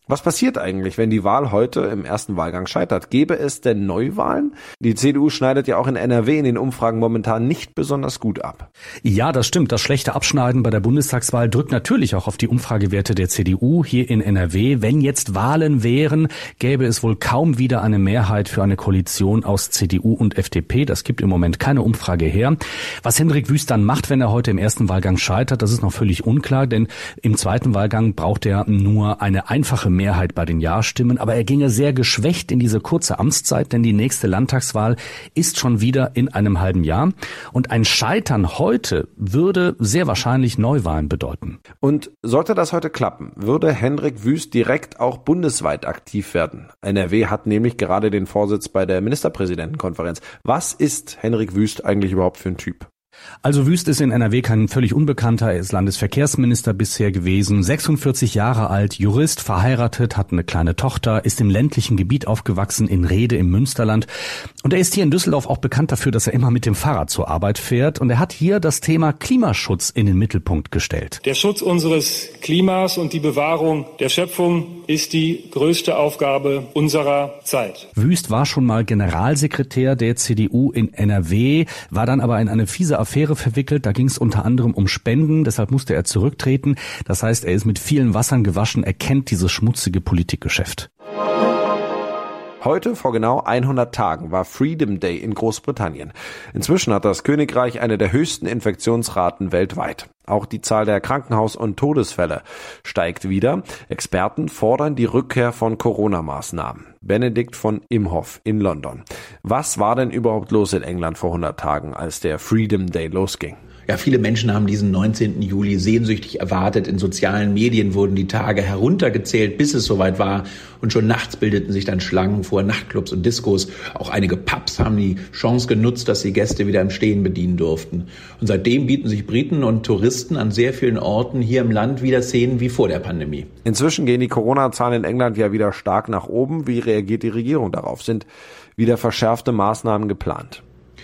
Was passiert eigentlich, wenn die Wahl heute im ersten Wahlgang scheitert? Gäbe es denn Neuwahlen? Die CDU schneidet ja auch in NRW in den Umfragen momentan nicht besonders gut ab. Ja, das stimmt. Das schlechte Abschneiden bei der Bundestagswahl drückt natürlich auch auf die Umfragewerte der CDU hier in NRW. Wenn jetzt Wahlen wären, gäbe es wohl kaum wieder eine Mehrheit für eine Koalition aus CDU und FDP. Das gibt im Moment keine Umfrage her. Was Hendrik Wüst dann macht, wenn er heute im ersten Wahlgang scheitert, das ist noch völlig unklar, denn im zweiten Wahlgang braucht er nur eine einfache Mehrheit bei den Ja-Stimmen, aber er ginge sehr geschwächt in diese kurze Amtszeit, denn die nächste Landtagswahl ist schon wieder in einem halben Jahr. Und ein Scheitern heute würde sehr wahrscheinlich Neuwahlen bedeuten. Und sollte das heute klappen, würde Henrik Wüst direkt auch bundesweit aktiv werden. NRW hat nämlich gerade den Vorsitz bei der Ministerpräsidentenkonferenz. Was ist Henrik Wüst eigentlich überhaupt für ein Typ? Also Wüst ist in NRW kein völlig Unbekannter. Er ist Landesverkehrsminister bisher gewesen, 46 Jahre alt, Jurist, verheiratet, hat eine kleine Tochter, ist im ländlichen Gebiet aufgewachsen, in Rede im Münsterland. Und er ist hier in Düsseldorf auch bekannt dafür, dass er immer mit dem Fahrrad zur Arbeit fährt. Und er hat hier das Thema Klimaschutz in den Mittelpunkt gestellt. Der Schutz unseres Klimas und die Bewahrung der Schöpfung ist die größte Aufgabe unserer Zeit. Wüst war schon mal Generalsekretär der CDU in NRW, war dann aber in eine fiese Affäre verwickelt. Da ging es unter anderem um Spenden, deshalb musste er zurücktreten. Das heißt, er ist mit vielen Wassern gewaschen, er kennt dieses schmutzige Politikgeschäft. Heute vor genau 100 Tagen war Freedom Day in Großbritannien. Inzwischen hat das Königreich eine der höchsten Infektionsraten weltweit. Auch die Zahl der Krankenhaus- und Todesfälle steigt wieder. Experten fordern die Rückkehr von Corona-Maßnahmen. Benedikt von Imhoff in London. Was war denn überhaupt los in England vor 100 Tagen, als der Freedom Day losging? Ja, viele Menschen haben diesen 19. Juli sehnsüchtig erwartet. In sozialen Medien wurden die Tage heruntergezählt, bis es soweit war. Und schon nachts bildeten sich dann Schlangen vor Nachtclubs und Diskos. Auch einige Pubs haben die Chance genutzt, dass sie Gäste wieder im Stehen bedienen durften. Und seitdem bieten sich Briten und Touristen an sehr vielen Orten hier im Land wieder Szenen wie vor der Pandemie. Inzwischen gehen die Corona-Zahlen in England ja wieder stark nach oben. Wie reagiert die Regierung darauf? Sind wieder verschärfte Maßnahmen geplant?